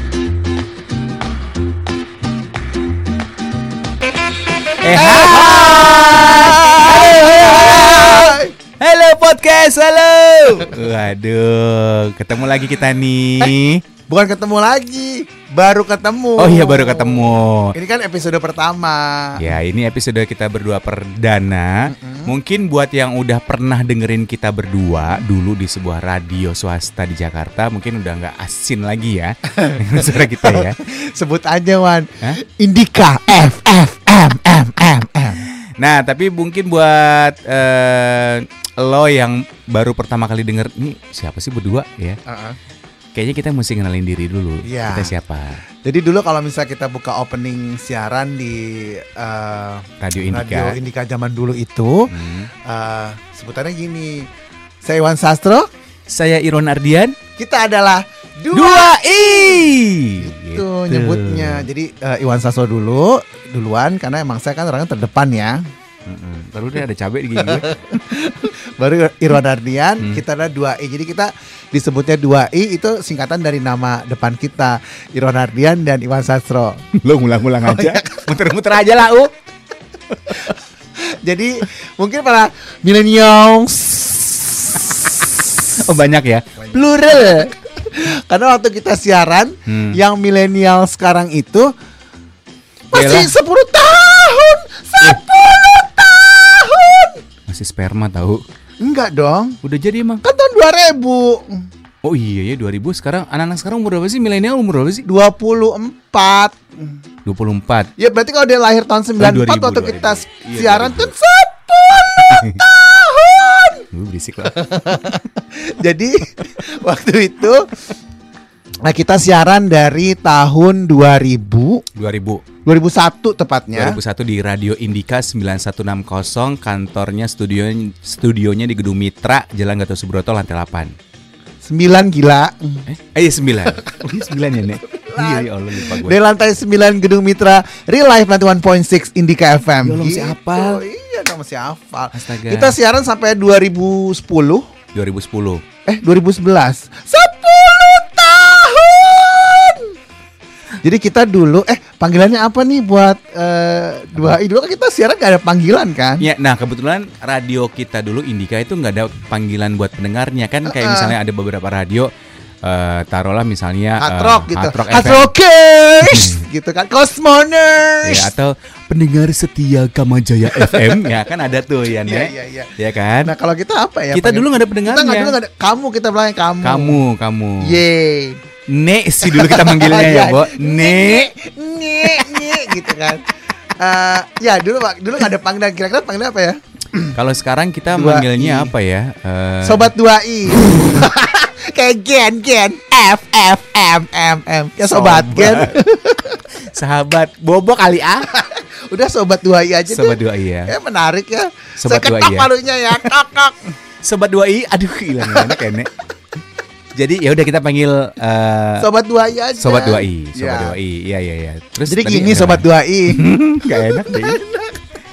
Eh, Hai. halo podcast, halo. Waduh, ketemu lagi kita nih. Bukan ketemu lagi, baru ketemu. Oh iya, baru ketemu. Ini kan episode pertama. Ya, ini episode kita berdua perdana. Mungkin buat yang udah pernah dengerin kita berdua dulu di sebuah radio swasta di Jakarta, mungkin udah nggak asin lagi ya dengan suara kita ya. Sebut aja Wan. Hah? Indika F F M M M M. Nah, tapi mungkin buat eh, lo yang baru pertama kali denger, ini siapa sih berdua ya? Kayaknya kita mesti kenalin diri dulu. Iya. Kita siapa? Jadi dulu kalau misalnya kita buka opening siaran di eh, Radio Indika. radio Indika zaman dulu itu, Hmm. eh, sebutannya gini. Saya Iwan Sastro, Saya Iron Ardian. kita adalah dua Dua i. Gitu. itu Gitu, nyebutnya. Jadi eh, Iwan Sastro dulu duluan karena emang saya kan orangnya terdepan ya. Mm-mm. Baru deh ada cabai di gigi gue. Baru Irwan Ardian, Hmm. kita ada 2I. Jadi kita disebutnya 2I itu singkatan dari nama depan kita, Irwan Ardian dan Iwan Sastro. Lo Oh, ngulang-ngulang iya. aja Muter-muter aja lah U Jadi mungkin para milenials Oh banyak ya plural. Karena waktu kita siaran Hmm. yang milenial sekarang itu masih Yalah. 10 tahun, Eh. 10 tahun. Masih sperma tahu Enggak dong. Udah jadi emang Kan tahun 2000. Oh iya ya 2000 sekarang Anak-anak sekarang umur berapa sih? Milenial umur berapa sih? 24 24 Ya berarti kalau dia lahir tahun 94 2000, waktu kita 2000. siaran Iya, tuh 10 tahun Lu berisik lah Jadi waktu itu Nah kita siaran dari tahun 2000 2000 2001 tepatnya 2001 di Radio Indika 9160 Kantornya studio studionya di Gedung Mitra Jalan Gatot Subroto lantai 8 9 gila Eh, eh iya 9 Oh iya 9 ya Nek Iya ya Allah lupa gue Dari lantai 9 Gedung Mitra Real Life 91.6 Indika FM Ya Allah, masih Gitu. hafal. Iya dong masih hafal Astaga. Kita siaran sampai 2010 2010 Eh 2011 10 tahun Jadi kita dulu Eh panggilannya apa nih buat eh, Dua i Dulu kan kita siaran gak ada panggilan kan Ya, nah kebetulan radio kita dulu Indika itu nggak ada panggilan buat pendengarnya kan kayak misalnya ada beberapa radio eh taruhlah misalnya Hard eh, rock gitu Hard Rock Hmm. Hard FM. Rockers Gitu kan Ya, Cosmoners atau pendengar setia Kamajaya FM ya kan ada tuh Iya ya Nek. iya iya Ya kan? Nah kalau kita apa ya kita panggil- dulu nggak ada Kita pendengarnya. nggak dulu nggak ada Kamu kita bilangnya kamu Kamu, kamu. Yeay Nek sih dulu kita manggilnya Iya, ya, Bo. Nek. Nek Nek Gitu kan Eh, Ya dulu Pak, dulu nggak ada panggilan Kira-kira panggilan apa ya Kalau sekarang kita Dua I. manggilnya apa ya? Eh, Sobat 2i Kayak gen gen F F M M M Ya sobat, Sobat. gen sahabat Bobo kali ah. Udah sobat 2i aja Sobat deh dua i ya. Ya menarik ya Sobat Saya 2i ketok ya. palunya ya Kok kok Sobat 2i, aduh hilang enak ya, Nek. Jadi ya udah kita panggil eh, Sobat 2i aja Sobat 2i, Sobat Ya. 2i. Iya iya iya. Terus Jadi tadi gini kenapa? sobat 2i Nggak enak deh.